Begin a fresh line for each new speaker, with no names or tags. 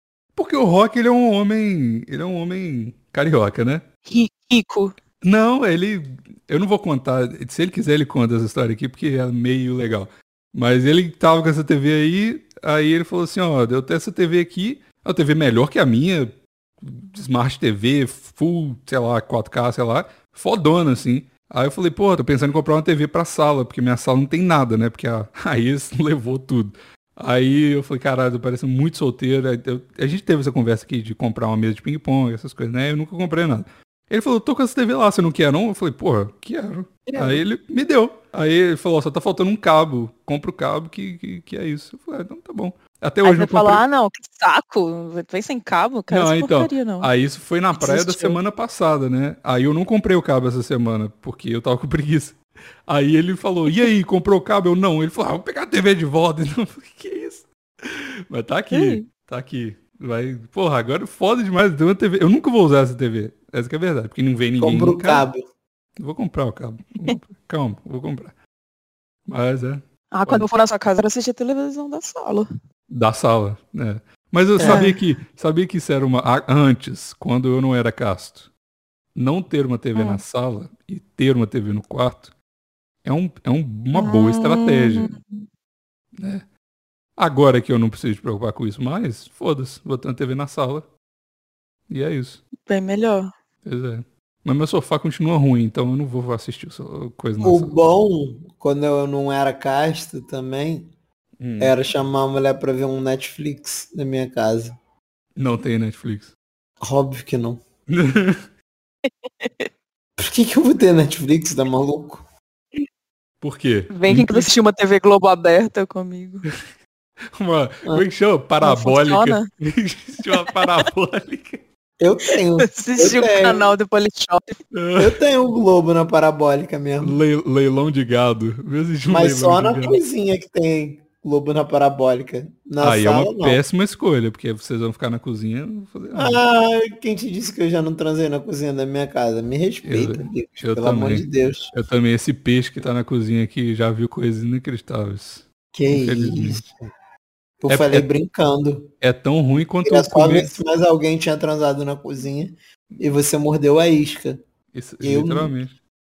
Porque o Rock, ele é um homem. Ele é um homem carioca, né?
Ri- Rico.
Não, ele. Eu não vou contar. Se ele quiser, ele conta essa história aqui, porque é meio legal. Mas ele tava com essa TV aí, aí ele falou assim, ó, eu tenho essa TV aqui, é uma TV melhor que a minha, Smart TV, full, sei lá, 4K, sei lá, fodona, assim. Aí eu falei, pô, tô pensando em comprar uma TV pra sala, porque minha sala não tem nada, né? Porque a Raiz levou tudo. Aí eu falei, caralho, eu pareço muito solteiro. Aí eu- a gente teve essa conversa aqui de comprar uma mesa de ping-pong, essas coisas, né? Eu nunca comprei nada. Ele falou, tô com essa TV lá, você não quer não? Eu falei, porra, quero.
É.
Aí ele me deu. Aí ele falou, ó, só tá faltando um cabo. Compra o cabo que, que, que é isso. Eu falei, ah, então tá bom. Até
Aí
hoje
você
não
falou,
comprei.
ah não, que saco, vem sem cabo, cara,
Não,
essa
então,
porcaria não.
Aí isso foi na praia da
Desistiu.
semana passada, né? Aí eu não comprei o cabo essa semana, porque eu tava com preguiça. Aí ele falou, e aí, comprou o cabo? Eu não. Ele falou, ah, vou pegar a TV de volta. Eu falei, que isso? Mas tá aqui,
Ei.
tá aqui. Vai, porra, agora é foda demais. Deu uma TV. Eu nunca vou usar essa TV. Essa que é a verdade, porque não vem ninguém.
Compra o
no cabo.
cabo.
Vou comprar o cabo. Vou comprar. Calma, vou comprar. Mas é.
Ah, quando eu for na sua casa, eu assistir a televisão da sala.
Da sala, né? Mas eu
É.
sabia que sabia que isso era uma. a- Antes, quando eu não era casto, não ter uma TV na
Hum.
sala e ter uma TV no quarto é, um, é um- uma boa estratégia.
Ah.
Né? Agora que eu não preciso me preocupar com isso mais, foda-se, vou ter uma TV na sala. E é isso.
Bem melhor.
Pois é. Mas meu sofá continua ruim, então eu não vou assistir o- coisa na
O
sala.
bom, quando eu não era casto também,
Hum.
era chamar a mulher pra ver um Netflix na minha casa.
Não tem Netflix.
Óbvio que não. Por que, que eu vou ter Netflix, tá maluco?
Por quê?
Vem quem quiser assistir uma TV Globo aberta comigo.
Uma, como é que chama? Parabólica.
funciona?
Existe uma parabólica.
Eu tenho.
Assistir
Eu
o
tenho.
canal do Polishop.
Eu tenho o Globo na parabólica mesmo.
Le- leilão de gado. Eu assisti um
Mas
leilão
só na
de gado.
cozinha que tem Globo na parabólica. Na
Aí é
sala,
uma
não.
péssima escolha, porque vocês vão ficar na cozinha. não vou fazer nada.
Ah, quem te disse que eu já não transei na cozinha da minha casa? Me respeita,
Eu-
amigos,
eu
pelo amor
também.
de Deus.
Eu também, esse peixe que tá na cozinha aqui já viu coisas inacreditáveis.
Que
Infelizmente.
isso. Eu
É-
falei
é-
brincando.
É tão ruim quanto
Queria
eu
só ver
comer.
se mais alguém tinha transado na cozinha e você mordeu a isca.
Isso,
eu-
Literalmente.